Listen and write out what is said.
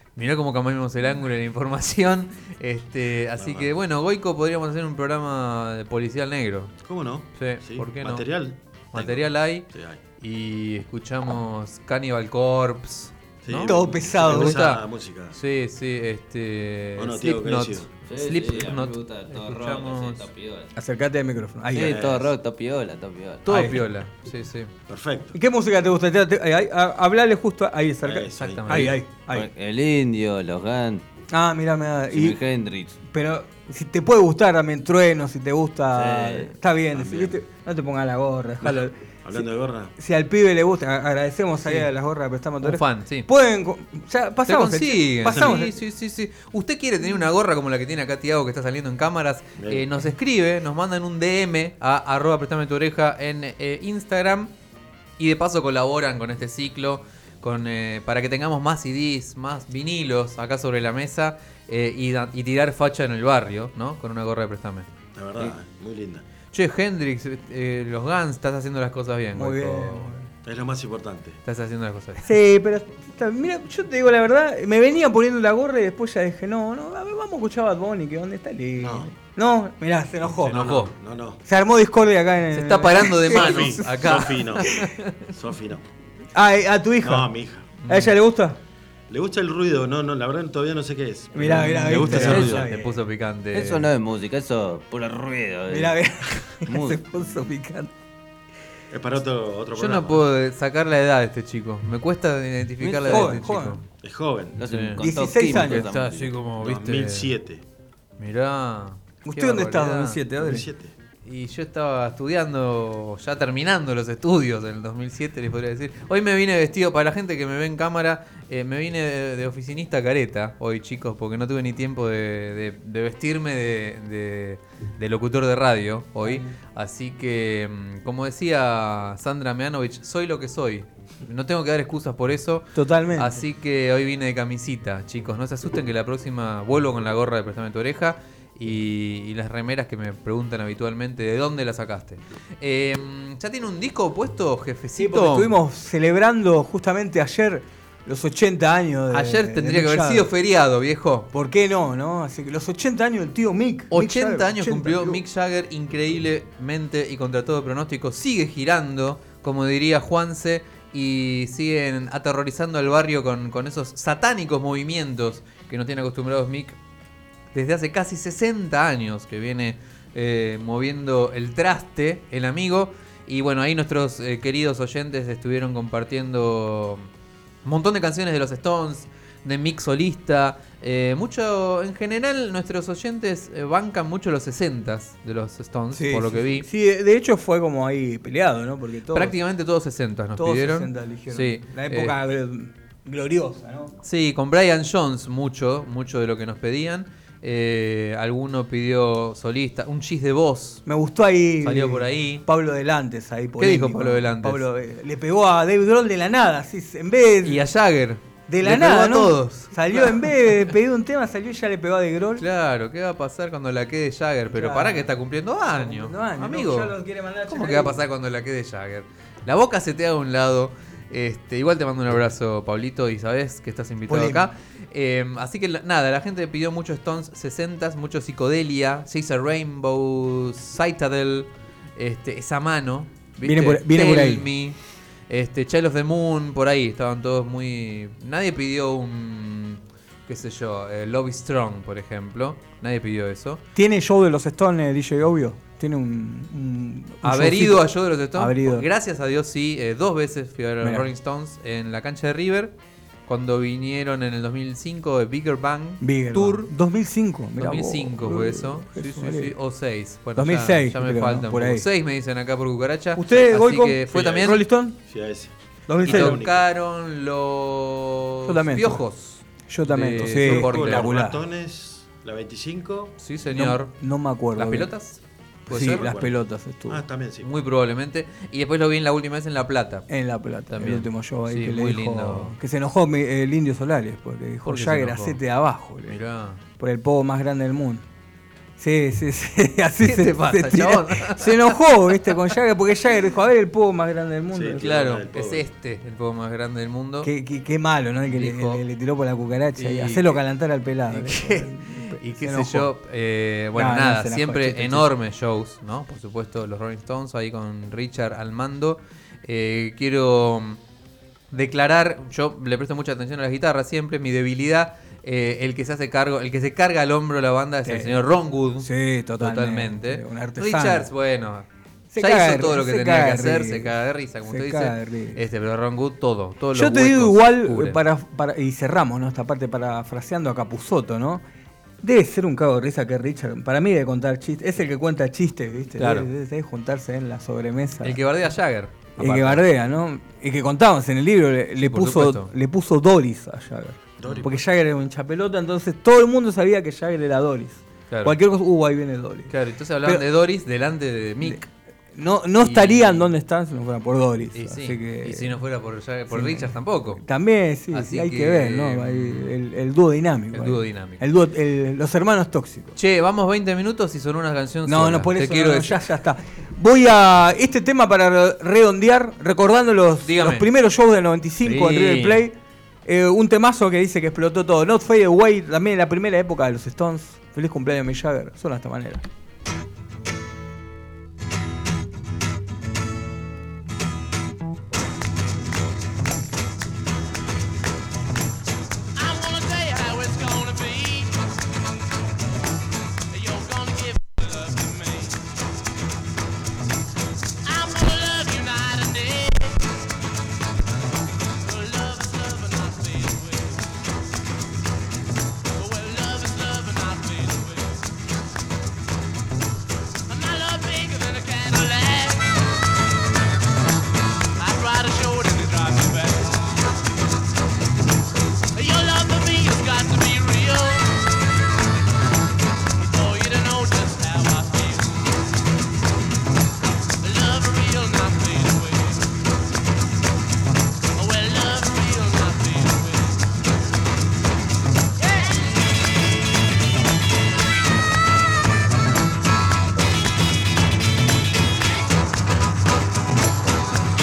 Mirá cómo cambiamos el ángulo de la información. Este, así que bueno, Goico podríamos hacer un programa de policial negro. ¿Cómo no? Sí, ¿por qué no? Material. Material hay Sí, hay. y escuchamos Cannibal Corpse. Sí, ¿no? Todo pesado. me gusta ¿Te la gusta? música. Sí, sí, este. ¿O no, Tiago, qué Slipknot. decís? Sí, sí, a mí me Slipknot. gusta todo rock, Escuchamos sí, todo piola. Acercate al micrófono. Ahí. Sí, todo rock, todo piola, todo piola. todo Ahí. piola. Sí, sí. Perfecto. ¿Y qué música te eh, gusta? Te- te- ahí, ahí, a- hablale justo ahí, cerca. Eso, ahí. Exactamente. Ahí, ahí, ahí. El indio, los Guns, Ah, mirá, mirá. Jimi Y, Hendrix. pero si te puede gustar también Trueno, si te gusta. Sí, está bien, también. si viste, no te pongas la gorra. déjalo. Hablando de gorra. Si al pibe le gusta, a- agradecemos ahí a las gorras que prestamos Un fan, sí. Pueden. co- Ya Se pasamos. el- consiguen. pasamos. Sí, el- sí, sí, sí. Usted quiere tener una gorra como la que tiene acá Tiago que está saliendo en cámaras. eh, nos escribe, nos mandan un DM a arroba prestame tu oreja en eh, Instagram. Y de paso colaboran con este ciclo. Con, eh, para que tengamos más CDs, más vinilos acá sobre la mesa eh, y, da- y tirar facha en el barrio, ¿no? Con una gorra de préstame. La verdad, eh, muy linda. Che, Hendrix, eh, los Guns, estás haciendo las cosas bien. Muy Goico. bien. Es lo más importante. Estás haciendo las cosas bien. Sí, pero está- mira, yo te digo la verdad, me venía poniendo la gorra y después ya dije, no, no, a ver, vamos a escuchar a Bad Bunny, que dónde está el... No. no, mirá, se enojó. Se enojó. No, no. Se armó discordia acá en el... Se está parando de manos Sofi, acá. Sofi no. Sofi no. Ah, eh, a tu hija. No, a mi hija. ¿A ella le gusta? Le gusta el ruido, no, no, la verdad todavía no sé qué es. Mirá, mirá, Le gusta viste, ese eso. ruido. Te puso picante. Eso no es música, eso es puro ruido. eh. Mirá, mirá. Muy. se puso picante. Es para otro, otro eh. Yo programa. no puedo sacar la edad de este chico. Me cuesta identificar la edad de Joven, este joven. chico. Es joven. Lo hacen con 16 todos químicos, años. Que esa está música. así como, viste. 2007. Mirá. qué ¿Usted dónde está, barbaridad. 2007? Adri? 2007. Y yo estaba estudiando, ya terminando los estudios en el 2007, les podría decir. Hoy me vine vestido, para la gente que me ve en cámara, eh, me vine de, de oficinista careta hoy, chicos, porque no tuve ni tiempo de, de- de vestirme de, de- de locutor de radio hoy. Así que, mm, como decía Sandra Meanovich, soy lo que soy. No tengo que dar excusas por eso. Totalmente. Así que hoy vine de camisita, chicos. No se asusten que la próxima vuelvo con la gorra de Prestame tu oreja y, y las remeras que me preguntan habitualmente de dónde la sacaste. Eh, ¿Ya tiene un disco puesto, Sí, jefecito? porque estuvimos celebrando justamente ayer los 80 años de... Ayer de tendría que haber eh, Mick sido Jagger. feriado, viejo. ¿Por qué no, no? Así que los 80 años del tío Mick. Mick 80 Jagger, años 80, cumplió digo. Mick Jagger increíblemente y contra todo pronóstico. Sigue girando, como diría Juanse, y siguen aterrorizando al barrio con, con esos satánicos movimientos que nos tiene acostumbrados Mick desde hace casi 60 años que viene eh, moviendo el traste, el amigo. Y bueno, ahí nuestros eh, queridos oyentes estuvieron compartiendo un montón de canciones de los Stones, de Mick Solista. eh, mucho, en general, nuestros oyentes eh, bancan mucho los 60s de los Stones, Sí, por lo sí, que sí. vi. Sí, de de hecho fue como ahí peleado, ¿no? Porque todos, Prácticamente todos 60 nos todos pidieron. 60 eligieron. Sí, La eh, época gl- gloriosa, ¿no? Sí, con Brian Jones mucho, mucho de lo que nos pedían. Eh, alguno pidió solista, un chis de voz. Me gustó ahí. Salió por ahí. Pablo Delantes ahí. dijo Pablo Delantes? Pablo eh, le pegó a David Grohl de la nada, sí, en vez de, Y a Jagger. de la Le pegó nada, a ¿no? todos. Salió en vez de pedir un tema, salió y ya le pegó a David Grohl. Claro, ¿qué va a pasar cuando la quede Jagger? Pero Claro. pará que está cumpliendo años. cumpliendo años, Amigo, ¿no? Ya lo quiere mandar a ¿cómo Jagger. que va a pasar cuando la quede Jagger? La boca se te da a un lado. Este, igual te mando un abrazo, Pablito, y sabes que estás invitado Polémico. acá. Eh, así que la- nada, la gente pidió mucho Stones 60, mucho psicodelia, se hizo Rainbow, Citadel, este, esa mano. Viene por- viene por Tell ahí. Me, este, Child of the Moon, por ahí, estaban todos muy. Nadie pidió un. qué sé yo, eh, Love is Strong, por ejemplo. Nadie pidió eso. ¿Tiene show de los Stones, DJ Obvio? Tiene un. un- un Haber showcito. ido a Show de los Stones. Haber ido. Gracias a Dios sí, eh, dos veces fui a ver a los Mirá. Rolling Stones en la cancha de River. Cuando vinieron en el 2005 de eh, Bigger Bang Bigger, Tour. ¿no? 2005. mirá vos. 2005 fue eso. Jesús, Sí, sí, vale. sí, O 6. 2006 Ya, me creo, ¿no? faltan. Por ahí. 6 me dicen acá por cucaracha. ¿Usted, Así Goico? que fue Sí, también. ¿Rolling Stone? Sí, a ese. Y 2006. Italia. tocaron los Yo también. piojos. Yo también. de sí, soporte. Con los espectacular. ratones, la 25. Sí, No, señor. no me acuerdo. ¿Las bien. pelotas? ¿Puede Sí, ser? las pelotas estuvo. Ah, también sí. Muy probablemente. Y después lo vi en la última vez en La Plata. En La Plata, También. el último show ahí Sí, que le muy dijo. lindo. Que se enojó mi- el indio Solares, pues, porque dijo ¿Por qué se Jagger enojó? hacete de abajo, le- Mirá. por el povo más grande del mundo. Sí, sí, sí. Así ¿Qué se, te pasa, se tira- chabón? se enojó, viste, con Jagger, porque Jagger dijo, a ver, el povo más grande del mundo. Sí, Claro, El es pobre. este el poco más grande del mundo. Qué, qué- qué malo, ¿no? El que le, Dijo- le- le tiró por la cucaracha y, Y- hacerlo calentar al pelado. le- Y Se qué sé enojó. yo, eh, bueno, No, no, nada, se enojó, siempre chiste, enormes shows, ¿no? Por supuesto, los Rolling Stones ahí con Richard al mando. Eh, quiero mm, declarar, yo le presto mucha atención a las guitarras siempre, mi debilidad, eh, el que se hace cargo, el que se carga al hombro la banda es el Sí. señor Ron Wood. Sí, totalmente. totalmente. Un artesano. Richards, bueno, Se ya caga hizo de todo risa, lo que se tenía caga que de hacer, risa. se caga de risa, como Se usted caga de dice. risa. Este, pero Ron Good todo, todos Yo los te digo huecos igual, cubre. eh, para, para- y cerramos ¿no? esta parte parafraseando a Capuzoto, ¿no? Debe ser un cago de risa que Richard, para mí debe contar chistes, es el que cuenta chistes, ¿viste? Claro. Debe, debe- debe juntarse en la sobremesa. El que bardea a Jagger. El que bardea, ¿no? El que contábamos en el libro, le, le por puso, supuesto. le puso Doris a Jagger. Doris. Porque Jagger era un chapelota, entonces todo el mundo sabía que Jagger era Doris. Claro. Cualquier cosa, uh, ahí viene Doris. Claro, entonces hablaban Pero- de Doris delante de Mick. No, no Y- estarían donde están si no fuera por Doris. y, sí. así que- Y si no fuera por, Jagger- por sí. Richards tampoco. También, sí, Así sí, hay que, que, mm, ver, ¿no? Hay el, el dúo dinámico. el ahí. dúo dinámico. El dúo- el- los hermanos tóxicos. Che, vamos 20 minutos y son una canción No, sola. no, por Te eso quiero no, no, decir. ya, ya está. Voy a este tema para re- redondear, recordando los, Dígame. los primeros shows del 95 Sí. en River Play. Eh, un temazo que dice que explotó todo. Not Fade Away, también la primera época de los Stones. Feliz cumpleaños, Mick Jagger. Son de esta manera. I'm gonna tell you how it's gonna be. You're gonna give love to me. I'm gonna love you night and day. Well, love is love and I fade away. Well, love is love and I fade away. And my love bigger than a Cadillac. I'd ride it short and it drives me back. Your love for me has got to be real. Oh, you don't know just how I feel. Love real, not fade away. Oh, well, love real, not fade away.